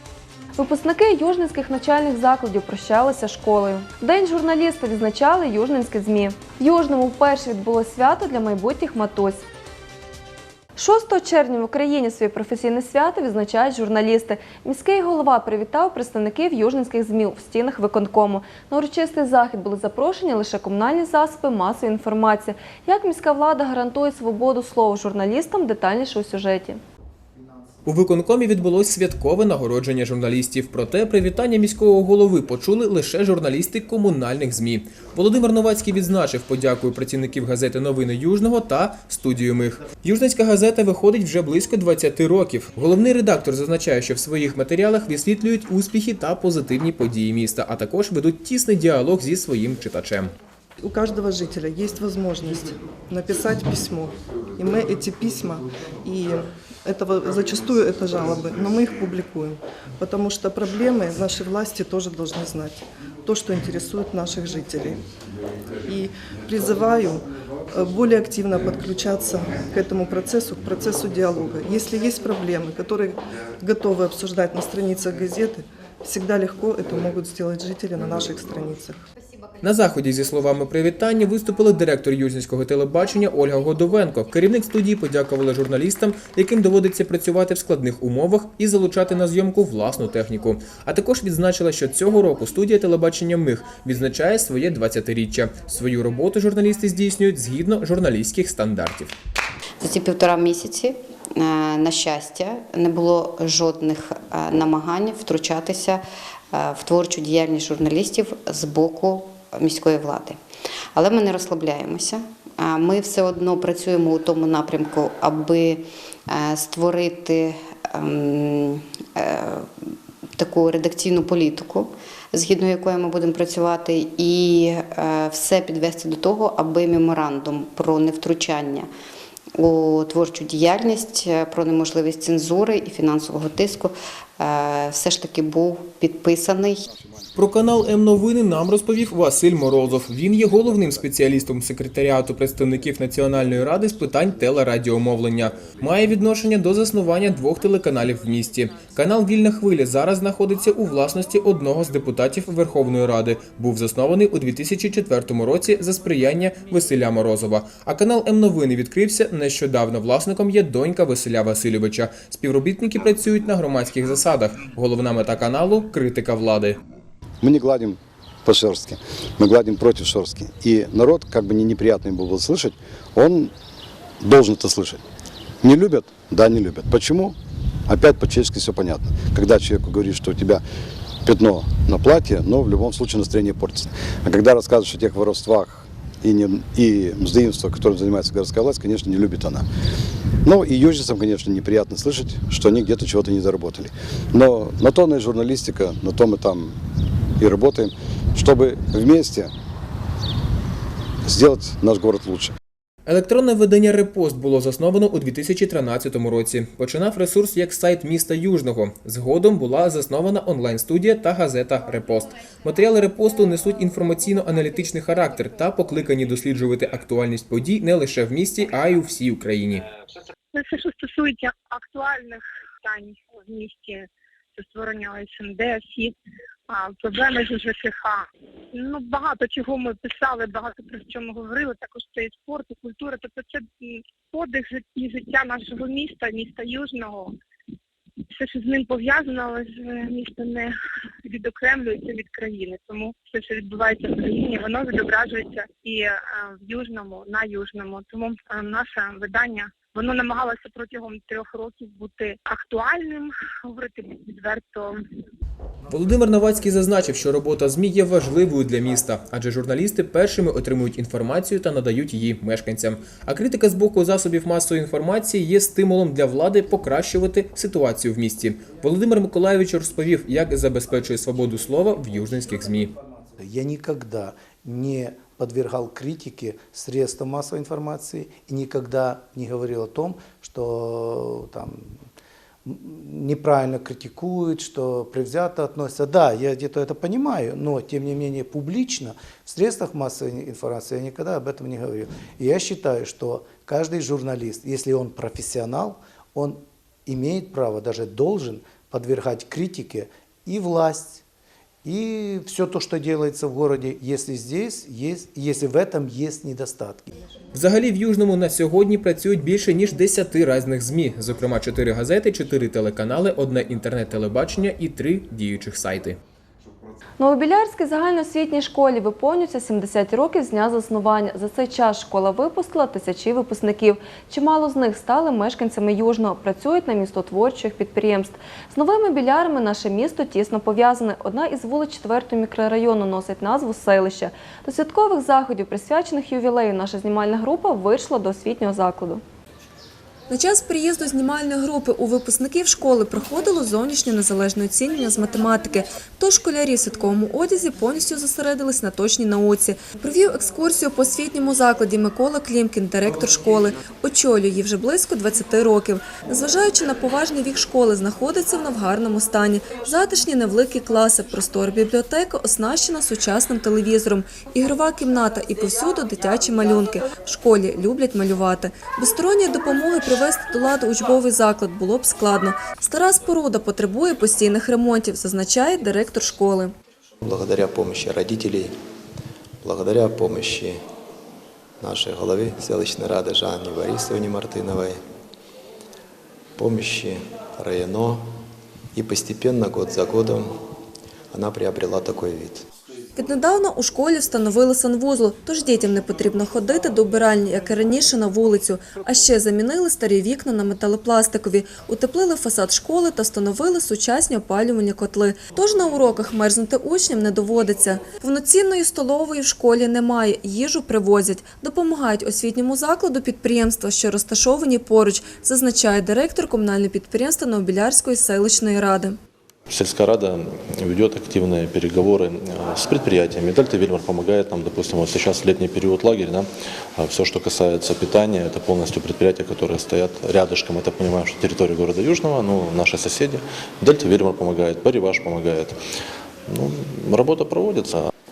Випускники южницьких навчальних закладів прощалися школою. День журналіста відзначали южницькі ЗМІ. В Южному вперше відбулося свято для майбутніх матусь. 6 червня в Україні своє професійне свято відзначають журналісти. Міський голова привітав представників южненських ЗМІ в стінах виконкому. На урочистий захід були запрошені лише комунальні засоби масової інформації. Як міська влада гарантує свободу слова журналістам, детальніше у сюжеті. У виконкомі відбулось святкове нагородження журналістів. Проте привітання міського голови почули лише журналісти комунальних змі. Володимир Новацький відзначив подякою працівників газети Новини Южного та студію Мих. Южницька газета виходить вже близько 20 років. Головний редактор зазначає, що в своїх матеріалах висвітлюють успіхи та позитивні події міста, а також ведуть тісний діалог зі своїм читачем. У каждого жителя есть возможность написать письмо. И мы эти письма, и Этого зачастую это жалобы, но мы их публикуем, потому что проблемы наши власти тоже должны знать, то, что интересует наших жителей. И призываю э, более активно подключаться к этому процессу, к процессу диалога. Если есть проблемы, которые готовы обсуждать на страницах газеты, всегда легко это могут сделать жители на наших страницах. На заході зі словами привітання виступили директор Южницького телебачення Ольга Годовенко. Керівник студії подякували журналістам, яким доводиться працювати в складних умовах і залучати на зйомку власну техніку. А також відзначила, що цього року студія телебачення Мих відзначає своє 20-річчя. Свою роботу журналісти здійснюють згідно журналістських стандартів. За ці півтора місяці, е, на щастя, не було жодних е, намагань втручатися е, в творчу діяльність журналістів з боку міської влади. Але ми не розслабляємося. Ми все одно працюємо у тому напрямку, аби е, створити ем, е, таку редакційну політику, згідно якої ми будемо працювати, і е, все підвести до того, аби меморандум про невтручання у творчу діяльність, про неможливість цензури і фінансового тиску все ж таки був підписаний. Про канал М-новини нам розповів Василь Морозов. Він є головним спеціалістом секретаріату представників Національної ради з питань телерадіомовлення. Має відношення до заснування двох телеканалів в місті. Канал Вільна хвиля зараз знаходиться у власності одного з депутатів Верховної Ради. Був заснований у 2004 році за сприяння Василя Морозова. А канал М-новини відкрився нещодавно. Власником є донька Василя Васильовича. Співробітники працюють на громадських засадах засадах. Головна мета каналу критика влади. Ми не гладимо по Шерстке, мы гладим против Шерстки. И народ, как бы не неприятно ему было слышать, он должен это слышать. Не любят? Да, не любят. Почему? Опять по-чешски все понятно. Когда человеку говорит, что у тебя пятно на платье, но в любом случае настроение портится. А когда рассказываешь о тех воровствах, и, не, и мздоимство, которым занимается городская власть, конечно, не любит она. Ну и южницам, конечно, неприятно слышать, что они где-то чего-то не заработали. Но на то она и журналистика, на то мы там и работаем, чтобы вместе сделать наш город лучше. Електронне видання Репост було засновано у 2013 році. Починав ресурс як сайт міста Южного. Згодом була заснована онлайн-студія та газета Репост. Матеріали репосту несуть інформаційно-аналітичний характер та покликані досліджувати актуальність подій не лише в місті, а й у всій Україні. Це все, що стосується актуальних питань в місті, це створення СНД, СІД, а, проблеми з ЖКХ. Ну, багато чого ми писали, багато про що ми говорили, також це і спорт, і культура. Тобто це подих і життя нашого міста, міста Южного. Все, що з ним пов'язано, але ж е, місто не відокремлюється від країни. Тому все, що відбувається в країні, воно відображується і е, в Южному, на Южному. Тому е, наше видання Воно намагалося протягом трьох років бути актуальним, говорити відверто. Володимир Новацький зазначив, що робота ЗМІ є важливою для міста, адже журналісти першими отримують інформацію та надають її мешканцям. А критика з боку засобів масової інформації є стимулом для влади покращувати ситуацію в місті. Володимир Миколайович розповів, як забезпечує свободу слова в южненських ЗМІ. Я никогда не подвергал критике средства массовой информации и никогда не говорил о том, что там неправильно критикуют, что превзято относятся. Да, я где-то это понимаю, но тем не менее публично в средствах массовой информации я никогда об этом не говорил. И я считаю, что каждый журналист, если он профессионал, он имеет право, даже должен подвергать критике и власть, и все то, что делается в городе, если здесь есть, если в этом есть недостатки. Взагалі в Южному на сьогодні працюють більше ніж 10 різних ЗМІ, зокрема 4 газети, 4 телеканали, одне інтернет-телебачення і 3 діючих сайти. Новобілярській загальноосвітній школі виповнюється 70 років з дня заснування. За цей час школа випустила тисячі випускників. Чимало з них стали мешканцями Южного, працюють на містотворчих підприємств. З новими білярами наше місто тісно пов'язане. Одна із вулиць 4 мікрорайону носить назву селище. До святкових заходів, присвячених ювілею, наша знімальна група вийшла до освітнього закладу. На час приїзду знімальної групи у випускників школи проходило зовнішнє незалежне оцінювання з математики. Тож школярі в святковому одязі повністю зосередились на точній науці. Провів екскурсію по освітньому закладі Микола Клімкін, директор школи. Очолює її вже близько 20 років. Незважаючи на поважний вік школи, знаходиться вона в гарному стані. Затишні невеликі класи, простор бібліотека оснащена сучасним телевізором, ігрова кімната і повсюду дитячі малюнки. В школі люблять малювати. Без сторонньої допомоги Довести до ладу учбовий заклад було б складно. Стара споруда потребує постійних ремонтів, зазначає директор школи. Благодаря помощи родителей, благодаря помощи нашої голови селищної ради Жанні Борисовне Мартинової, помощи районо, і постійно год за годом, вона приобрела такий вид. Віднедавна у школі встановили санвузол, тож дітям не потрібно ходити до убиральні, як і раніше на вулицю. А ще замінили старі вікна на металопластикові, утеплили фасад школи та встановили сучасні опалювальні котли. Тож на уроках мерзнути учням не доводиться. Повноцінної столової в школі немає, їжу привозять. Допомагають освітньому закладу підприємства, що розташовані поруч, зазначає директор комунального підприємства Новобілярської селищної ради. Сельская рада ведет активные переговоры э, с предприятиями. Дельта Вильмар помогает нам, допустим, вот сейчас летний период лагерь, да, все, что касается питания, это полностью предприятия, которые стоят рядышком, это понимаем, что территория города Южного, ну, наши соседи. Дельта Вильмар помогает, Бариваш помогает. Ну, работа проводится.